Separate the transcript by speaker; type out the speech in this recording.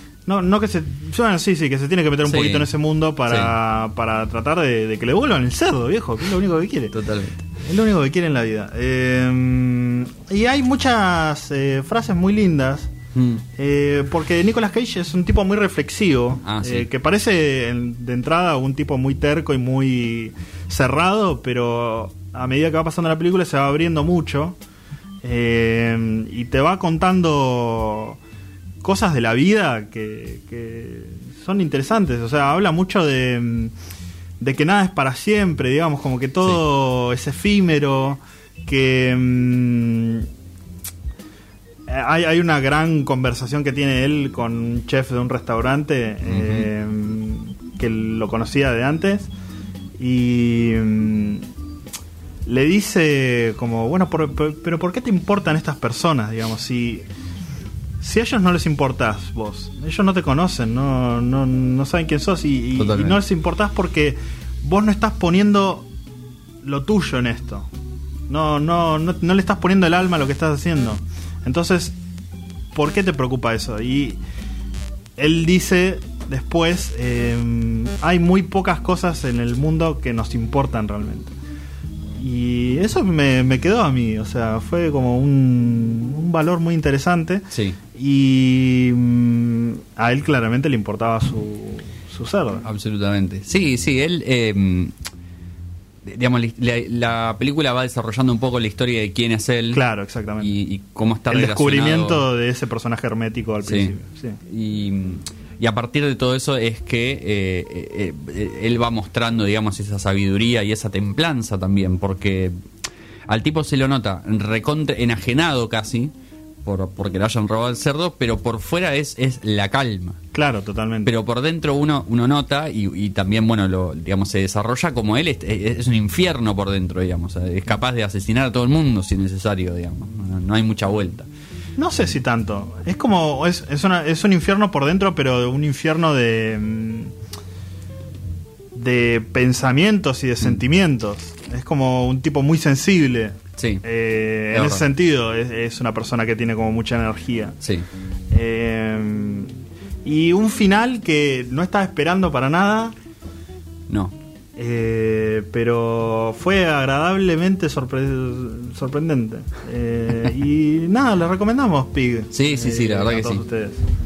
Speaker 1: No, no que se. Bueno, sí, sí, que se tiene que meter un
Speaker 2: Sí.
Speaker 1: poquito en ese mundo para, para tratar de, de que le vuelvan el cerdo, viejo, que es lo único que quiere.
Speaker 2: Totalmente.
Speaker 1: Es lo único que quiere en la vida. Eh, y hay muchas eh, frases muy lindas.
Speaker 2: Mm.
Speaker 1: eh, porque Nicolas Cage es un tipo muy reflexivo.
Speaker 2: Ah, sí.
Speaker 1: eh, que parece de entrada un tipo muy terco y muy cerrado. Pero a medida que va pasando la película se va abriendo mucho. eh, y te va contando cosas de la vida que, que son interesantes. O sea, habla mucho de, mm, de que nada es para siempre, digamos, como que todo es efímero, que mm, hay, hay una gran conversación que tiene él con un chef de un restaurante eh, que lo conocía de antes y mm, le dice como, bueno, por- por- pero ¿por qué te importan estas personas? Digamos, si, si a ellos no les importás vos, ellos no te conocen, no, no, no saben quién sos y, y- y
Speaker 2: Totalmente.
Speaker 1: no les importás porque vos no estás poniendo lo tuyo en esto. No, no, no, no le estás poniendo el alma a lo que estás haciendo. Entonces, ¿por qué te preocupa eso? Y él dice después, eh, hay muy pocas cosas en el mundo que nos importan realmente. Y eso me, me quedó a mí, o sea, fue como un, un valor muy interesante.
Speaker 2: Sí.
Speaker 1: Y mm, a él claramente le importaba su, su cerdo.
Speaker 2: Absolutamente. Sí, sí, él. eh, digamos, la, la película va desarrollando un poco la historia de quién es él.
Speaker 1: Claro, exactamente.
Speaker 2: Y, y cómo está
Speaker 1: el
Speaker 2: relacionado.
Speaker 1: descubrimiento de ese personaje hermético al
Speaker 2: Sí.
Speaker 1: principio. Sí.
Speaker 2: Y, y a partir de todo eso es que eh, eh, eh, él va mostrando, digamos, esa sabiduría y esa templanza también, porque al tipo se lo nota recontra, enajenado casi, por, porque le hayan robado el cerdo, pero por fuera es, es la calma.
Speaker 1: Claro, totalmente.
Speaker 2: Pero por dentro uno, uno nota y, y también, bueno, lo, digamos, se desarrolla como él, es, es un infierno por dentro, digamos. Es capaz de asesinar a todo el mundo si es necesario, digamos. No, no hay mucha vuelta.
Speaker 1: No sé si tanto. Es como. Es, es, una- es un infierno por dentro, pero un infierno de. Mm, de pensamientos y de sentimientos. Es como un tipo muy sensible.
Speaker 2: Sí.
Speaker 1: Eh, en ese sentido, es, es una persona que tiene como mucha energía.
Speaker 2: Sí.
Speaker 1: Eh, y un final que no estaba esperando para nada.
Speaker 2: No.
Speaker 1: Eh, pero fue agradablemente sorpre- sorprendente. Eh, y nada, le recomendamos Pig.
Speaker 2: Sí, sí, sí, la verdad
Speaker 1: a
Speaker 2: que
Speaker 1: todos
Speaker 2: sí.
Speaker 1: ustedes,